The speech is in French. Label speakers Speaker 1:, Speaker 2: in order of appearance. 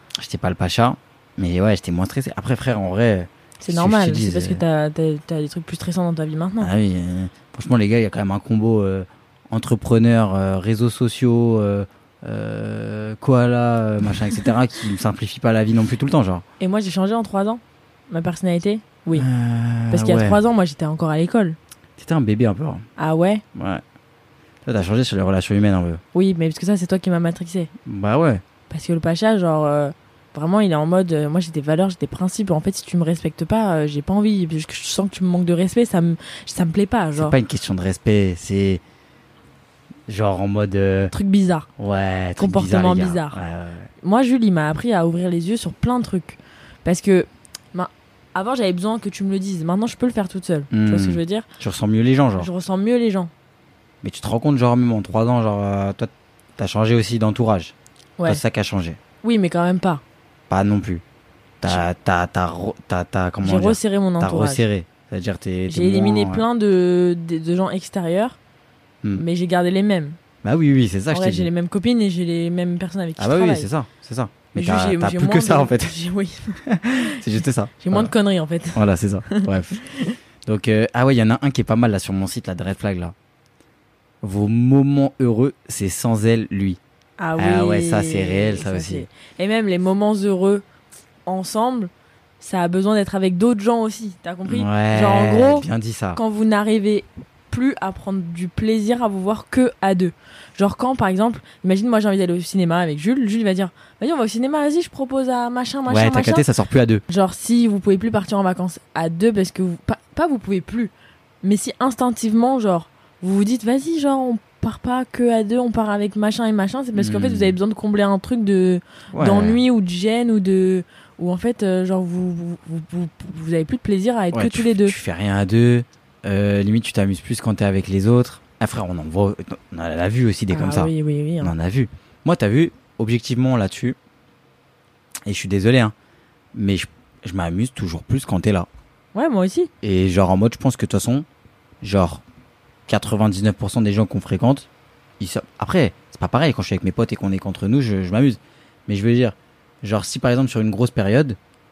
Speaker 1: j'étais pas le pacha, mais ouais, j'étais moins stressé. Après, frère, en vrai.
Speaker 2: C'est
Speaker 1: Si je
Speaker 2: normal.
Speaker 1: te
Speaker 2: C'est
Speaker 1: dis,
Speaker 2: parce que t'as t'as- t'as des trucs plus stressants dans ta vie maintenant.
Speaker 1: Ah oui, euh, franchement, les gars, il y a quand même un combo euh, entrepreneur, euh, réseaux sociaux, euh, euh, koala, euh, machin, etc., qui ne simplifie pas la vie non plus tout le temps, genre.
Speaker 2: Et moi, j'ai changé en trois ans. Ma personnalité Oui.
Speaker 1: Euh,
Speaker 2: Parce qu'il y a
Speaker 1: ouais.
Speaker 2: trois ans, moi, j'étais encore à l'école.
Speaker 1: T'étais un bébé un peu. hein.
Speaker 2: Ah ouais
Speaker 1: Ouais. Toi, t'as changé sur les relations humaines un peu.
Speaker 2: Oui, mais parce que ça, c'est toi qui m'as matrixé.
Speaker 1: Bah ouais.
Speaker 2: Parce que le pacha, genre. euh, Vraiment, il est en mode, euh, moi j'ai des valeurs, j'ai des principes. En fait, si tu me respectes pas, euh, j'ai pas envie. Je, je sens que tu me manques de respect, ça me, ça me plaît pas.
Speaker 1: C'est
Speaker 2: Genre,
Speaker 1: pas une question de respect, c'est. Genre en mode. euh,
Speaker 2: truc bizarre.
Speaker 1: Ouais, truc
Speaker 2: Comportement
Speaker 1: bizarre.
Speaker 2: bizarre.
Speaker 1: les gars. Ouais, ouais, ouais.
Speaker 2: moi Julie m'a appris à ouvrir les yeux sur plein de trucs parce que ben, avant j'avais besoin que tu me le dises maintenant je peux le faire toute seule tu vois
Speaker 1: Hmm.
Speaker 2: ce que je veux dire
Speaker 1: Tu ressens mieux les gens, genre.
Speaker 2: je ressens mieux les gens
Speaker 1: Mais tu te rends compte, genre, même en 3 ans, genre, euh, toi, t'as changé aussi d'entourage. Toi,
Speaker 2: Ouais.
Speaker 1: C'est ça qui a changé.
Speaker 2: oui mais quand même pas
Speaker 1: Pas non plus. T'as, t'as, t'as, re- t'as, t'as- comment
Speaker 2: j'ai
Speaker 1: dire
Speaker 2: resserré mon
Speaker 1: T'as
Speaker 2: entourage
Speaker 1: resserré. C'est-à-dire t'es. t'es
Speaker 2: j'ai éliminé
Speaker 1: moins, ouais.
Speaker 2: plein de, de, de gens extérieurs
Speaker 1: Hmm.
Speaker 2: mais j'ai gardé les mêmes
Speaker 1: Bah oui, oui, c'est ça
Speaker 2: en
Speaker 1: que je t'ai
Speaker 2: vrai j'ai les
Speaker 1: dit.
Speaker 2: mêmes copines et j'ai les mêmes personnes avec qui
Speaker 1: Ah bah
Speaker 2: je
Speaker 1: oui,
Speaker 2: travaille
Speaker 1: c'est ça, c'est ça. Mais
Speaker 2: Juste,
Speaker 1: t'as,
Speaker 2: j'ai-
Speaker 1: t'as
Speaker 2: j'ai
Speaker 1: plus que
Speaker 2: moins
Speaker 1: ça
Speaker 2: de-
Speaker 1: en fait.
Speaker 2: j'ai- oui
Speaker 1: C'est juste ça.
Speaker 2: j'ai moins de conneries en fait
Speaker 1: Voilà, c'est ça. Bref. Donc euh, ah ouais, il y en a un qui est pas mal là sur mon site là, de Red Flag là. Vos moments heureux, c'est sans elle, lui.
Speaker 2: Ah,
Speaker 1: Ah
Speaker 2: oui,
Speaker 1: ouais, ça, c'est réel, ça aussi.
Speaker 2: c'est- Et même les moments heureux ensemble, ça a besoin d'être avec d'autres gens aussi. T'as compris
Speaker 1: Ouais.
Speaker 2: Genre en gros,
Speaker 1: Bien dit ça.
Speaker 2: quand vous n'arrivez plus à prendre du plaisir à vous voir que à deux. Genre quand par exemple, imagine moi j'ai envie d'aller au cinéma avec Jules, Jules il va dire "Vas-y, on va au cinéma, vas-y, je propose à machin machin
Speaker 1: ouais, t'as
Speaker 2: machin."
Speaker 1: capté, ça sort plus à deux.
Speaker 2: Genre si vous pouvez plus partir en vacances à deux parce que vous pas, pas vous pouvez plus, mais si instinctivement genre vous vous dites "Vas-y, genre on part pas que à deux, on part avec machin et machin", c'est parce qu'en
Speaker 1: Hmm.
Speaker 2: fait vous avez besoin de combler un truc de
Speaker 1: Ouais.
Speaker 2: d'ennui ou de gêne ou de ou en fait euh, genre vous vous, vous vous- vous avez plus de plaisir à être
Speaker 1: Ouais,
Speaker 2: que
Speaker 1: tu,
Speaker 2: tous les deux.
Speaker 1: Tu fais rien à deux. Euh, limite, tu t'amuses plus quand t'es avec les autres. Ah frère, on en voit. On en a vu aussi des
Speaker 2: Ah
Speaker 1: comme ça.
Speaker 2: Oui, oui, oui. hein.
Speaker 1: On en a vu. Moi, t'as vu, objectivement là-dessus, et je suis désolé, hein, mais je, je m'amuse toujours plus quand t'es là.
Speaker 2: Ouais, moi aussi.
Speaker 1: Et genre en mode, je pense que de toute façon, genre 99% des gens qu'on fréquente, ils savent. Après, c'est pas pareil quand je suis avec mes potes et qu'on est contre nous, je, je m'amuse. Mais je veux dire, genre si par exemple sur une grosse période,